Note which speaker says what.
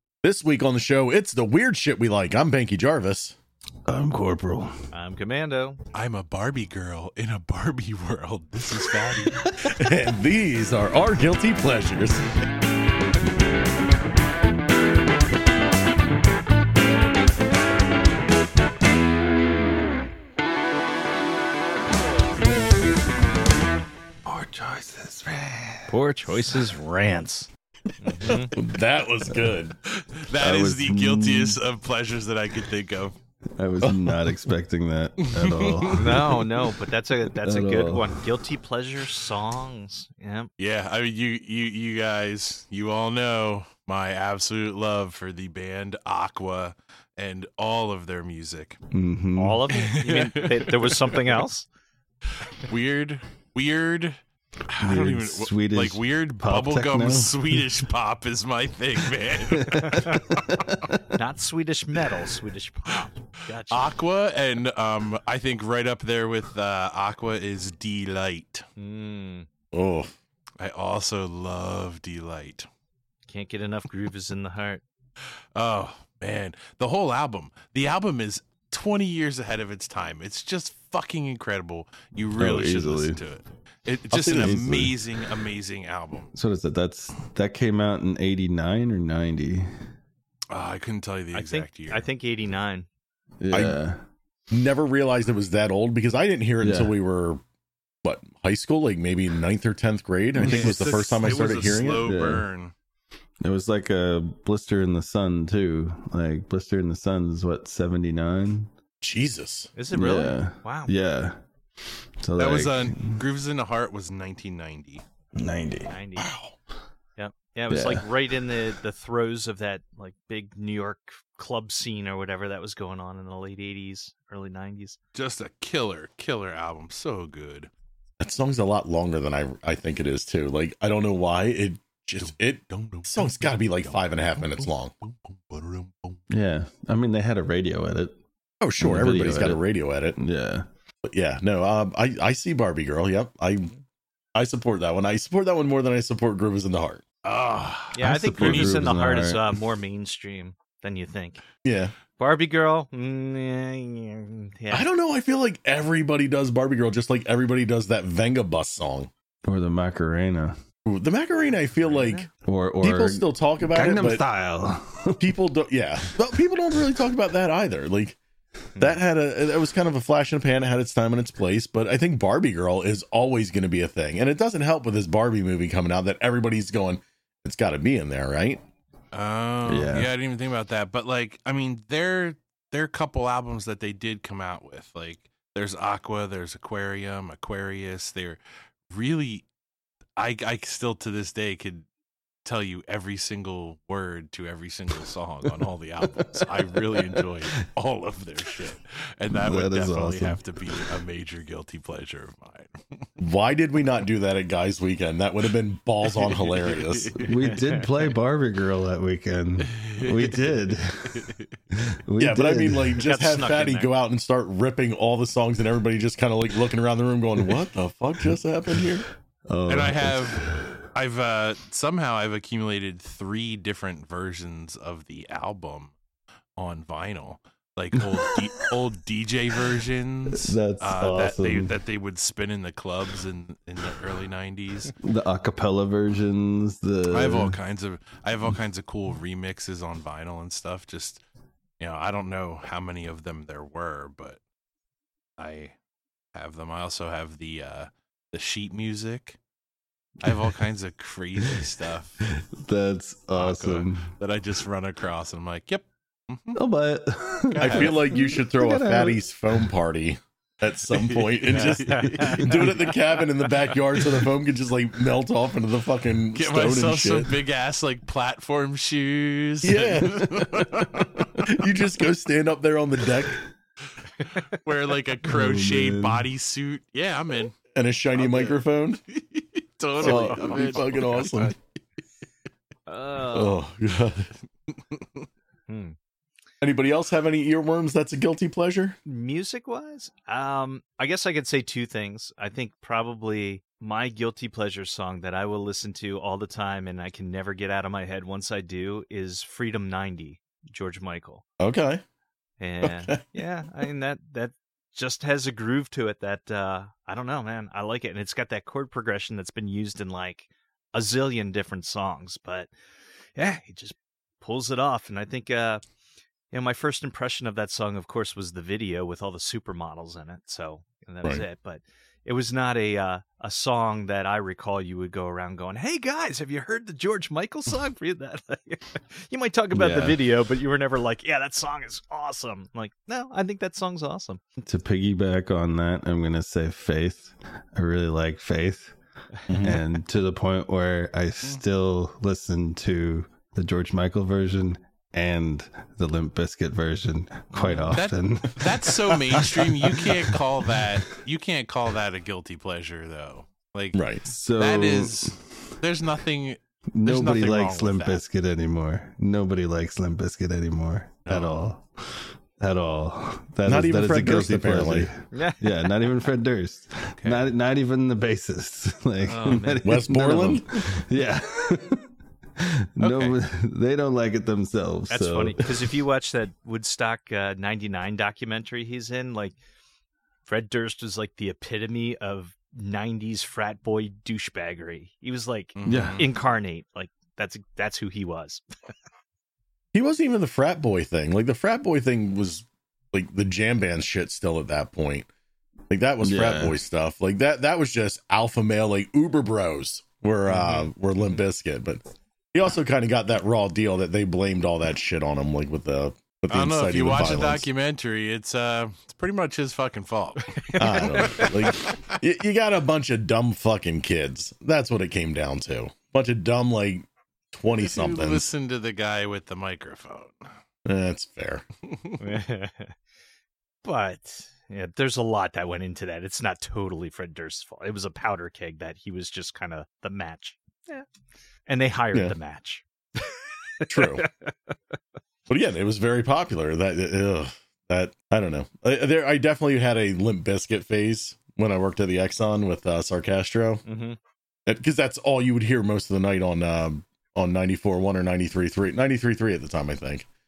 Speaker 1: This week on the show, it's the weird shit we like. I'm Banky Jarvis.
Speaker 2: I'm Corporal.
Speaker 3: I'm Commando.
Speaker 4: I'm a Barbie girl in a Barbie world. This is Fatty.
Speaker 1: and these are our guilty pleasures.
Speaker 4: Poor choices,
Speaker 3: Poor choices rants.
Speaker 1: That was good.
Speaker 4: That
Speaker 2: I
Speaker 4: is
Speaker 2: was-
Speaker 4: the guiltiest of pleasures that I could think of.
Speaker 2: I was not expecting that at all.
Speaker 3: No, no, but that's a that's a
Speaker 2: At
Speaker 3: good
Speaker 2: all.
Speaker 3: one. Guilty pleasure songs. Yep.
Speaker 4: Yeah, I mean, you, you, you guys, you all know my absolute love for the band Aqua and all of their music.
Speaker 2: Mhm.
Speaker 4: Mm-hmm.
Speaker 3: All of it. You mean th- there was something else?
Speaker 4: Weird, weird. I don't
Speaker 2: Weird
Speaker 4: even
Speaker 2: Swedish
Speaker 4: like weird
Speaker 2: pop techno?
Speaker 4: bubblegum Swedish pop is my thing, man.
Speaker 3: Not Swedish metal, Swedish pop. Gotcha.
Speaker 4: Ah. Aqua and um I think right up there with uh Aqua is Delight.
Speaker 3: Mm,
Speaker 1: Oh,
Speaker 4: I also love Delight.
Speaker 3: can't get enough groove is in the heart.
Speaker 4: Oh man, the whole album. The album is 20 years ahead of its time. It's just fucking incredible. You really should
Speaker 2: easily.
Speaker 4: listen to it. It
Speaker 1: I'll
Speaker 4: just
Speaker 1: say
Speaker 4: an
Speaker 1: that
Speaker 2: easily.
Speaker 4: amazing amazing album.
Speaker 2: So what is it? That's that came out in '89 or '90.
Speaker 4: Oh, I couldn't tell you the
Speaker 3: I
Speaker 4: exact
Speaker 3: think
Speaker 4: year.
Speaker 3: I think 89.
Speaker 2: Yeah,
Speaker 1: never realized it was that old because I didn't hear it
Speaker 2: Yeah.
Speaker 1: until we were, what, high school? Like maybe ninth or 10th grade? I think it was the
Speaker 4: It's a-
Speaker 1: first time I
Speaker 4: it was
Speaker 1: started
Speaker 4: a
Speaker 1: hearing it.
Speaker 4: slow
Speaker 2: Yeah.
Speaker 4: burn.
Speaker 2: it was like a blister in the sun too. Like blister in the sun is what '79.
Speaker 1: Jesus.
Speaker 3: Is it really?
Speaker 2: Yeah.
Speaker 3: Wow.
Speaker 2: Yeah. So
Speaker 4: That was uh,
Speaker 2: like,
Speaker 4: on Grooves in the Heart was 1990.
Speaker 2: '90.
Speaker 3: 90. Yep. Yeah, it was
Speaker 2: Yeah.
Speaker 3: like right in the the throes of that like big New York club scene or whatever that was going on in the late 80s, early 90s.
Speaker 4: Just a killer killer album. So good.
Speaker 1: That song's a lot longer than I I think it is too. Like I don't know why it just it song's got to be like five and a half minutes long.
Speaker 2: Yeah. I mean, they had a radio edit.
Speaker 1: Oh sure,
Speaker 2: And the video
Speaker 1: everybody's got a
Speaker 2: edit.
Speaker 1: radio edit.
Speaker 2: Yeah.
Speaker 1: But yeah, no, um, I I see Barbie Girl. Yep, I I support that one. I support that one more than I support Groove is in the Heart.
Speaker 4: Ah,
Speaker 3: Yeah, I,
Speaker 2: I
Speaker 3: think
Speaker 2: support
Speaker 3: Groovies
Speaker 2: Groove
Speaker 3: in the
Speaker 2: is
Speaker 3: Heart
Speaker 2: alright.
Speaker 3: is uh, more mainstream than you think.
Speaker 1: Yeah,
Speaker 3: Barbie girl. Mm, yeah, yeah.
Speaker 1: I don't know. I feel like everybody does Barbie Girl, just like everybody does that Venga Bus song.
Speaker 2: Or the Macarena.
Speaker 1: Ooh, The Macarena, I feel like
Speaker 2: Or or
Speaker 1: people still talk about it,
Speaker 2: Gangnam
Speaker 1: but
Speaker 2: Style.
Speaker 1: people don't. Yeah, but people don't really talk about that either. Like that had a that was kind of a flash in the pan. It had its time and its place, but I think Barbie Girl is always going to be a thing, and it doesn't help with this Barbie movie coming out that everybody's going. It's got to be in there, right?
Speaker 4: Oh,
Speaker 2: Yeah.
Speaker 4: yeah. I didn't even think about that. But like, I mean, their their couple albums that they did come out with, like, there's Aqua, there's Aquarium, Aquarius. They're really, I I still to this day could tell you every single word to every single song on all the albums. I really enjoy all of their shit, and that, would
Speaker 2: That is
Speaker 4: definitely
Speaker 2: awesome.
Speaker 4: have to be a major guilty pleasure of mine.
Speaker 1: Why did we not do that at Guys Weekend? That would have been balls on hilarious.
Speaker 2: we did play Barbie Girl that weekend. We did. We
Speaker 1: yeah, but I
Speaker 2: did.
Speaker 1: mean, like, just
Speaker 3: Got
Speaker 1: have
Speaker 3: snuck in
Speaker 1: Fatty
Speaker 3: there.
Speaker 1: go out and start ripping all the songs, and everybody just kind of like looking around the room, going, "What the fuck just happened here?"
Speaker 2: Oh,
Speaker 4: and I have, I've uh, somehow I've accumulated three different versions of the album on vinyl, like old D- old DJ versions. uh,
Speaker 2: That's
Speaker 4: that they
Speaker 2: awesome.
Speaker 4: that they would spin in the clubs in in the early '90s.
Speaker 2: the acapella versions. The
Speaker 4: I have all kinds of I have all kinds of cool remixes on vinyl and stuff. Just you know, I don't know how many of them there were, but I have them. I also have the uh the sheet music. I have all kinds of crazy stuff
Speaker 2: That's awesome.
Speaker 4: that I just run across and I'm like, yep. mhm.
Speaker 2: I'll buy it.
Speaker 1: I feel like you should throw a
Speaker 2: Look at that.
Speaker 1: Fatty's foam party at some point and just do it at the cabin in the backyard so the foam can just like melt off into the fucking
Speaker 4: Get
Speaker 1: stone and
Speaker 4: myself some
Speaker 1: shit.
Speaker 4: big ass like platform shoes.
Speaker 1: Yeah. you just go stand up there on the deck
Speaker 4: Wear like a crocheted
Speaker 2: man.
Speaker 4: bodysuit. Yeah, I'm in.
Speaker 1: and a shiny
Speaker 4: I'm good.
Speaker 1: microphone.
Speaker 4: Totally.
Speaker 1: Oh, that'd
Speaker 4: I'm
Speaker 1: be
Speaker 4: in.
Speaker 1: fucking awesome.
Speaker 3: Oh.
Speaker 1: Oh, God.
Speaker 3: Hmm.
Speaker 1: Anybody else have any earworms that's a guilty pleasure?
Speaker 3: music wise um i guess i could say two things i think probably my guilty pleasure song that i will listen to all the time and i can never get out of my head once i do is freedom 90 george michael
Speaker 1: Okay.
Speaker 3: and yeah i mean that that just has a groove to it that uh i don't know man i like it and it's got that chord progression that's been used in like a zillion different songs but yeah he just pulls it off and i think uh you know my first impression of that song of course was the video with all the supermodels in it so and that was
Speaker 1: Right.
Speaker 3: it but it was not a uh, a song that I recall you would go around going, "Hey guys, have you heard the George Michael song?" For that, you might talk about the
Speaker 2: Yeah.
Speaker 3: video, but you were never like, "Yeah, that song is awesome." I'm like, no, I think that song's awesome.
Speaker 2: To piggyback on that, I'm gonna say Faith. I really like Faith,
Speaker 1: Mm-hmm.
Speaker 2: and to the point where I still listen to the George Michael version and the Limp Bizkit version quite
Speaker 4: That-
Speaker 2: often.
Speaker 4: That's so mainstream. You can't call that you can't call that a guilty pleasure though. Like
Speaker 1: Right.
Speaker 2: So
Speaker 4: that is there's nothing there's
Speaker 2: nobody
Speaker 4: nothing wrong with
Speaker 2: likes Limp
Speaker 4: that.
Speaker 2: Bizkit anymore. Nobody likes Limp Bizkit anymore at all. At all. That
Speaker 1: Not
Speaker 2: is-
Speaker 1: even
Speaker 2: that is
Speaker 1: Fred
Speaker 2: a guilty
Speaker 1: Durst, apparently.
Speaker 2: pleasure.
Speaker 3: Yeah,
Speaker 2: Yeah, not even Fred Durst. Not not even the bassist. like
Speaker 4: Oh, man.
Speaker 2: not-
Speaker 1: Wes
Speaker 2: none of
Speaker 1: Borland?
Speaker 2: them. Yeah. no,
Speaker 4: Okay.
Speaker 2: they don't like it themselves.
Speaker 3: that's
Speaker 2: so-
Speaker 3: funny because if you watch that Woodstock uh, '99 documentary he's in, like Fred Durst was like the epitome of '90s frat boy douchebaggery. He was like
Speaker 2: Yeah.
Speaker 4: Mhm.
Speaker 3: incarnate, like. That's that's who he was.
Speaker 1: He wasn't even the frat boy thing. Like the frat boy thing was like the jam band shit still at that point. Like that was frat
Speaker 2: Yeah.
Speaker 1: boy stuff. Like that that was just alpha male like Uber Bros were uh
Speaker 4: Mm-hmm.
Speaker 1: were Limp Bizkit, but he also kind of got that raw deal that they blamed all that shit on him like with the with the
Speaker 4: I don't know if
Speaker 1: inciting
Speaker 4: you
Speaker 1: of
Speaker 4: watch a
Speaker 1: violence.
Speaker 4: documentary, it's uh it's pretty much his fucking fault.
Speaker 1: I don't know. Like, you, you got a bunch of dumb fucking kids. That's what it came down to. Bunch of dumb like twenty
Speaker 4: You
Speaker 1: somethings.
Speaker 4: Listen to the guy with the microphone.
Speaker 1: That's fair.
Speaker 3: but yeah, there's a lot that went into that. It's not totally Fred Durst's fault. It was a powder keg that he was just kind of the match. Yeah. And they hired
Speaker 1: Yeah.
Speaker 3: the match.
Speaker 1: True. but again, it was very popular. That ugh, that I don't know. I, there, I definitely had a Limp Biscuit phase when I worked at the Exxon with uh, Sarcastro,
Speaker 3: Mm-hmm.
Speaker 1: because that's all you would hear most of the night on um, on ninety four one or 93.3. 93.3 at the time, I think.